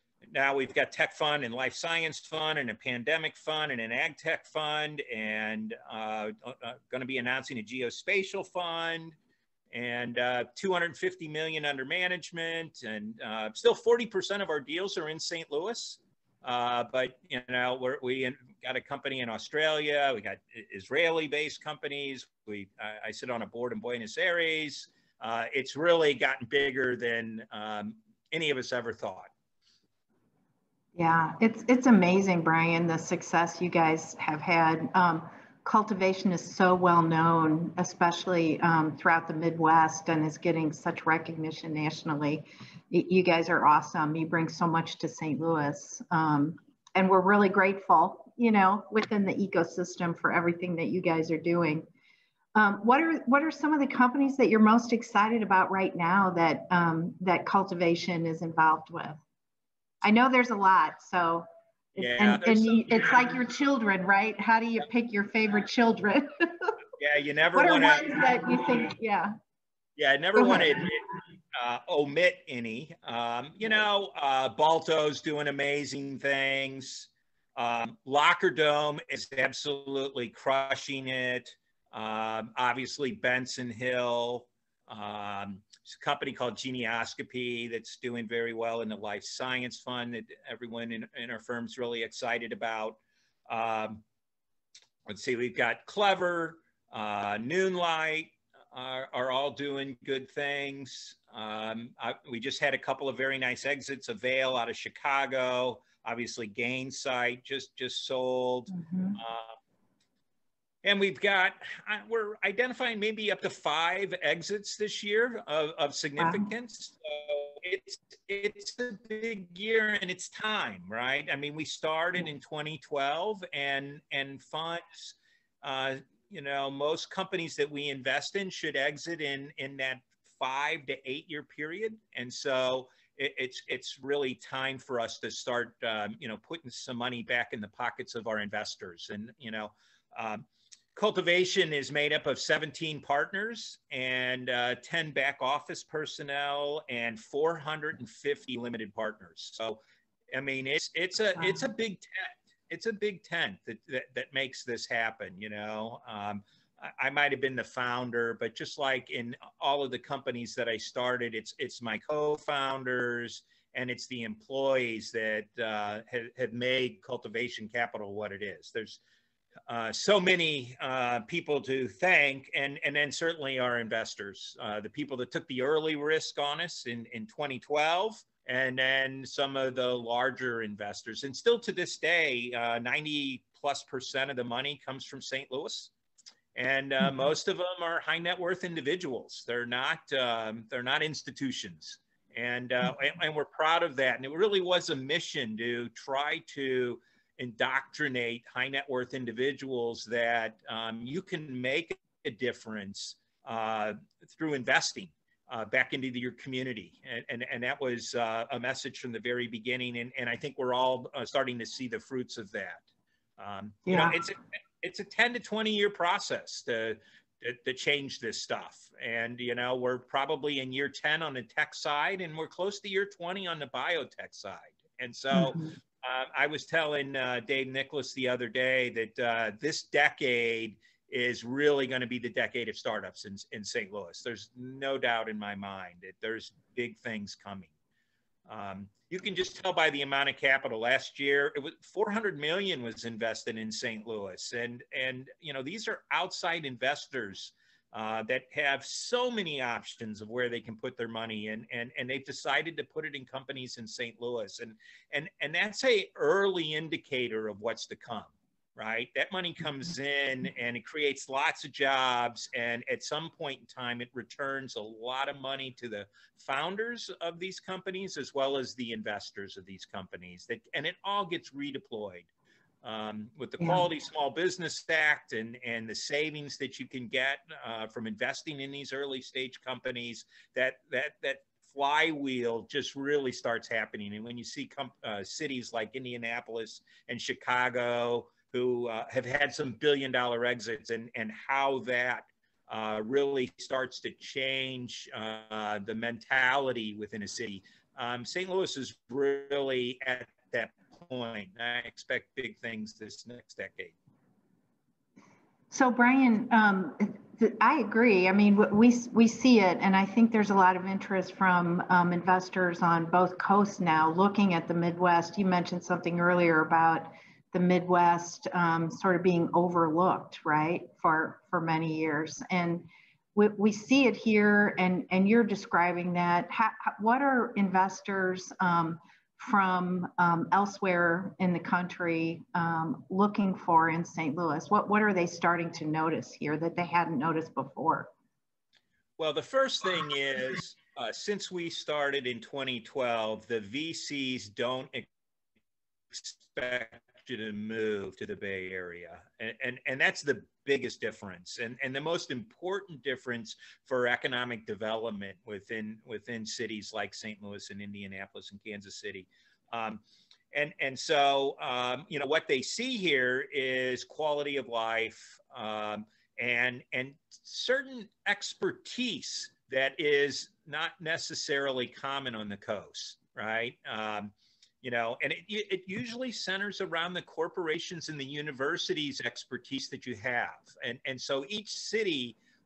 now we've got tech fund and life science fund and a pandemic fund and an ag tech fund and uh, uh, going to be announcing a geospatial fund and uh, 250 million under management and uh, still 40% of our deals are in St. Louis. Uh, but you know, we're, we got a company in Australia. We got Israeli-based companies. We I, I sit on a board in Buenos Aires. Uh, it's really gotten bigger than um, any of us ever thought. Yeah, it's it's amazing, Brian, the success you guys have had. Um, cultivation is so well known, especially um, throughout the Midwest, and is getting such recognition nationally you guys are awesome. You bring so much to St. Louis. Um, and we're really grateful, you know, within the ecosystem for everything that you guys are doing. Um, what are what are some of the companies that you're most excited about right now that um, that cultivation is involved with? I know there's a lot, so yeah, and, and you, it's like your children, right? How do you pick your favorite children? yeah, you never want to. What are ones that you think? Yeah. Yeah, I never want to uh, omit any. Um, you know, uh, Balto's doing amazing things. Um, LockerDome is absolutely crushing it. Um, obviously, Benson Hill. Um, a company called Geneoscopy that's doing very well in the life science fund that everyone in, in our firm's really excited about. Um, let's see, we've got Clever, uh, Noonlight, are, are all doing good things. Um, I, we just had a couple of very nice exits. Avail out of Chicago, obviously Gainsight just just sold. Mm-hmm. Uh, and we've got uh, we're identifying maybe up to five exits this year of, of significance. Wow. it's it's a big year and it's time, right? I mean, we started in 2012, and and funds, uh, you know, most companies that we invest in should exit in in that five to eight year period, and so it, it's it's really time for us to start, um, you know, putting some money back in the pockets of our investors, and you know. Um, Cultivation is made up of 17 partners and uh, 10 back office personnel and 450 limited partners. So, I mean, it's it's a it's a big tent. It's a big tent that that, that makes this happen. You know, um, I, I might have been the founder, but just like in all of the companies that I started, it's it's my co-founders and it's the employees that uh, have, have made Cultivation Capital what it is. There's uh, so many uh, people to thank, and, and then certainly our investors, uh, the people that took the early risk on us in, in 2012, and then some of the larger investors. And still to this day, uh, 90 plus percent of the money comes from St. Louis. And uh, mm-hmm. most of them are high net worth individuals. They're not, um, they're not institutions. And, mm-hmm. and, and we're proud of that. And it really was a mission to try to indoctrinate high net worth individuals that um, you can make a difference uh, through investing uh, back into your community. And, and, and that was uh, a message from the very beginning. And, and I think we're all uh, starting to see the fruits of that. Um, yeah. You know, it's a, it's a 10 to 20 year process to, to, to change this stuff. And, you know, we're probably in year 10 on the tech side and we're close to year 20 on the biotech side. And so mm-hmm. Uh, I was telling uh, Dave Nicholas the other day that uh, this decade is really going to be the decade of startups in, in St. Louis. There's no doubt in my mind that there's big things coming. Um, you can just tell by the amount of capital last year it was 400 million was invested in st louis and and you know these are outside investors uh, that have so many options of where they can put their money in, and and they've decided to put it in companies in St. Louis, and and and that's a early indicator of what's to come, right? That money comes in and it creates lots of jobs, and at some point in time, it returns a lot of money to the founders of these companies as well as the investors of these companies. That and it all gets redeployed um, with the Quality Small Business Act and, and the savings that you can get uh, from investing in these early stage companies, that, that, that flywheel just really starts happening. And when you see com- uh, cities like Indianapolis and Chicago, who uh, have had some billion dollar exits, and, and how that uh, really starts to change uh, the mentality within a city. Um, St. Louis is really at that point. I expect big things this next decade. So, Brian, um, I agree. I mean, we we see it, and I think there's a lot of interest from um, investors on both coasts now, looking at the Midwest. You mentioned something earlier about the Midwest um, sort of being overlooked, right, for for many years, and we, we see it here, and and you're describing that. How, what are investors? Um, from um, elsewhere in the country um, looking for in St. Louis? What, what are they starting to notice here that they hadn't noticed before? Well, the first thing is uh, since we started in 2012, the VCs don't expect to move to the Bay Area. And, and, and that's the biggest difference and, and the most important difference for economic development within, within cities like St. Louis and Indianapolis and Kansas City. Um, and, and so, um, you know, what they see here is quality of life um, and, and certain expertise that is not necessarily common on the coast, right? Um, you know, and it, it usually centers around the corporations and the universities expertise that you have. And, and so each city